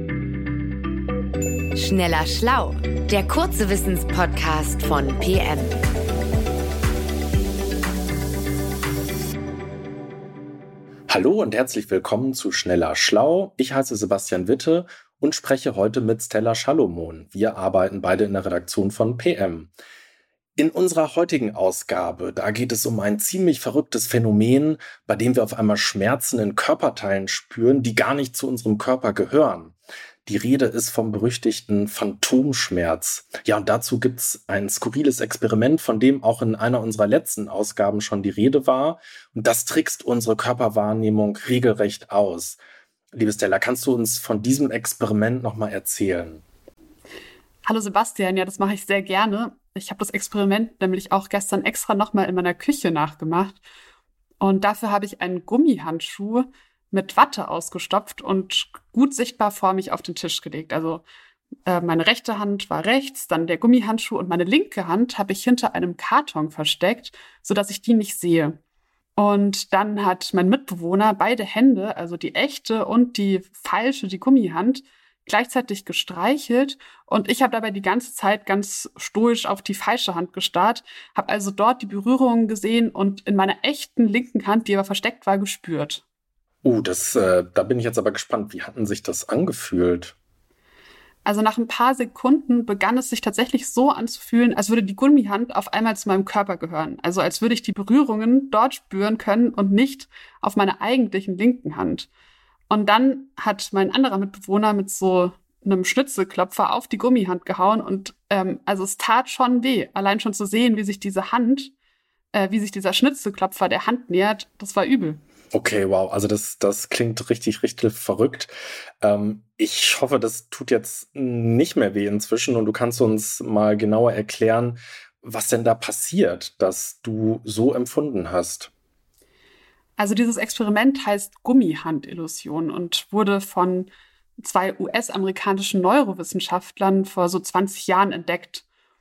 Schneller Schlau, der kurze Wissenspodcast von PM. Hallo und herzlich willkommen zu Schneller Schlau. Ich heiße Sebastian Witte und spreche heute mit Stella Schalomon. Wir arbeiten beide in der Redaktion von PM. In unserer heutigen Ausgabe, da geht es um ein ziemlich verrücktes Phänomen, bei dem wir auf einmal Schmerzen in Körperteilen spüren, die gar nicht zu unserem Körper gehören. Die Rede ist vom berüchtigten Phantomschmerz. Ja, und dazu gibt's ein skurriles Experiment, von dem auch in einer unserer letzten Ausgaben schon die Rede war. Und das trickst unsere Körperwahrnehmung regelrecht aus. Liebe Stella, kannst du uns von diesem Experiment nochmal erzählen? Hallo Sebastian, ja, das mache ich sehr gerne. Ich habe das Experiment nämlich auch gestern extra nochmal in meiner Küche nachgemacht. Und dafür habe ich einen Gummihandschuh mit Watte ausgestopft und gut sichtbar vor mich auf den Tisch gelegt. Also äh, meine rechte Hand war rechts, dann der Gummihandschuh und meine linke Hand habe ich hinter einem Karton versteckt, sodass ich die nicht sehe. Und dann hat mein Mitbewohner beide Hände, also die echte und die falsche, die Gummihand, gleichzeitig gestreichelt und ich habe dabei die ganze Zeit ganz stoisch auf die falsche Hand gestarrt, habe also dort die Berührungen gesehen und in meiner echten linken Hand, die aber versteckt war, gespürt. Uh, das, äh, da bin ich jetzt aber gespannt. Wie hatten sich das angefühlt? Also nach ein paar Sekunden begann es sich tatsächlich so anzufühlen, als würde die Gummihand auf einmal zu meinem Körper gehören. Also als würde ich die Berührungen dort spüren können und nicht auf meiner eigentlichen linken Hand. Und dann hat mein anderer Mitbewohner mit so einem Schnitzelklopfer auf die Gummihand gehauen und ähm, also es tat schon weh, allein schon zu sehen, wie sich diese Hand, äh, wie sich dieser Schnitzelklopfer der Hand nähert, das war übel. Okay, wow, also das, das klingt richtig, richtig verrückt. Ähm, ich hoffe, das tut jetzt nicht mehr weh inzwischen und du kannst uns mal genauer erklären, was denn da passiert, dass du so empfunden hast. Also dieses Experiment heißt Gummihandillusion und wurde von zwei US-amerikanischen Neurowissenschaftlern vor so 20 Jahren entdeckt.